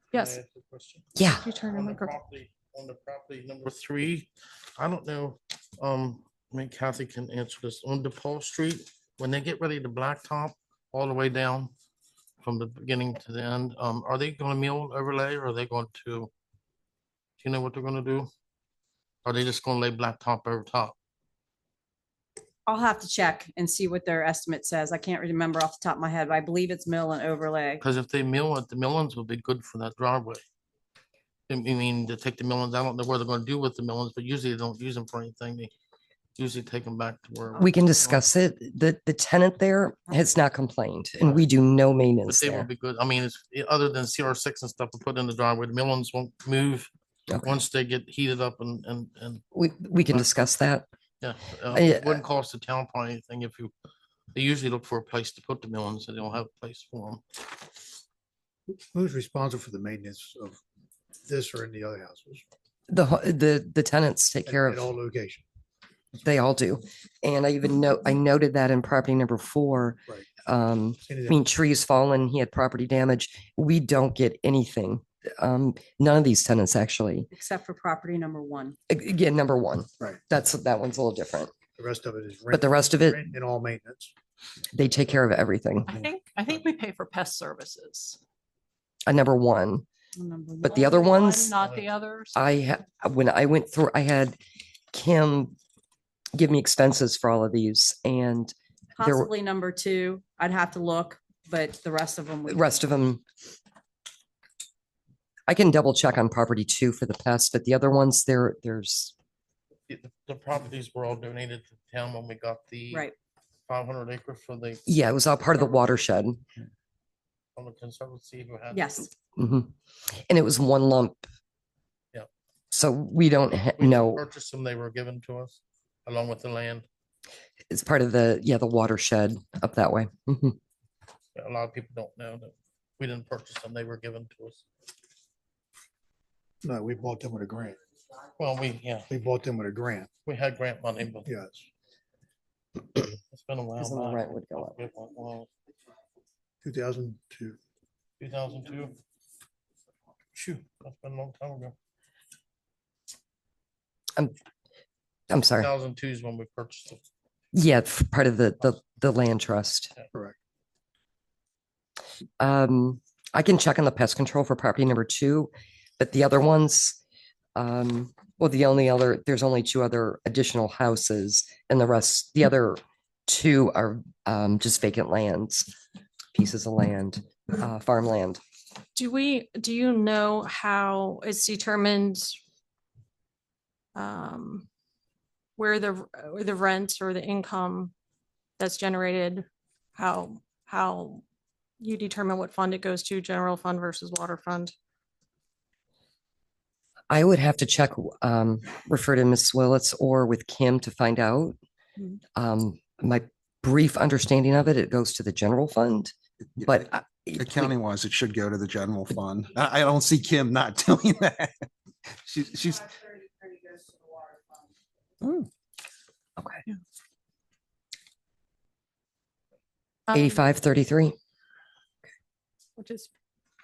Yes, ask a question? yeah, you turn your On the microphone. property- on the property number three, I don't know, um, maybe Kathy can answer this, on DePaul Street, when they get ready to blacktop all the way down from the beginning to the end, um, are they gonna mill overlay or are they going to? Do you know what they're gonna do? Are they just gonna lay blacktop over top? I'll have to check and see what their estimate says. I can't remember off the top of my head, but I believe it's mill and overlay. Because if they mill it, the millings will be good for that driveway. I mean- I mean, to take the millings, I don't know what they're gonna do with the millings, but usually they don't use them for anything. They usually take them back to where. we can discuss it. The, the tenant there has not complained and we do no But maintenance they will there. be good. I mean, it's, i- other than CR six and stuff to put in the driveway, the millings won't move Okay. once they get heated up and, and, and, We, we can Right. discuss that. yeah. uh, I- It wouldn't cost the town probably anything if you, they usually look for a place to put the millings, and they don't have a place for them. Who's responsible for the maintenance of this or any other houses? The, ho- the, the tenants take at- care At all of, locations. they all do. And I even know, I noted that in property number four. Right. Um, Any I of them. mean, trees fallen, he had property damage. We don't get anything. Um, none of these tenants actually, Except for property number one. A- again, number one. Right. That's, that one's a little different, The rest of it is. but the rest of it, And all maintenance. they take care of everything. I Yeah. think, I think we pay for pest services. Uh, number one. Number But the one. other Only one, ones, Not the others. I, ha- when I went through, I had Kim give me expenses for all of these and there were- Possibly number two. I'd have to look, but the rest of them. we the rest of them. I can double check on property two for the pest, but the other ones there, there's, The- the- The properties were all donated to the town when we got the Right. five hundred acre for the, yeah, it was all part of the watershed. from the conservancy who had. Yes. Mhm. And it was one lump. Yep. So we don't ha- we know, Purchased them, they were given to us along with the land. it's part of the, yeah, the watershed up that way. Mhm. A lot of people don't know that we didn't purchase them, they were given to us. No, we bought them with a grant. Well, we, yeah, We bought them with a grant, we had grant money, but yes. it's been a Because then the while. back. rent would go up. Two thousand two. Two thousand two. Shoot, that's been a long time ago. I'm sorry. Two thousand two is when we purchased it. Yeah, it's part of the, the, the land trust. Yeah. Correct. Um, I can check on the pest control for property number two, but the other ones, um, well, the only other, there's only two other additional houses and the rest, the other two are, um, just vacant lands, pieces of land, uh, farmland. Do we, do you know how it's determined? um, Where the, r- where the rent or the income that's generated, how, how you determine what fund it goes to, general fund versus water fund? I would have to check, um, refer to Ms. Willetts or with Kim to find out. Mhm. Um, my brief understanding of it, it goes to the general fund, Yeah, but. a- I- we- Accounting wise, it should go to the general fund. I, I don't see Kim not doing that. She's, she's. Oh, Um, Eighty-five thirty-three. Which is.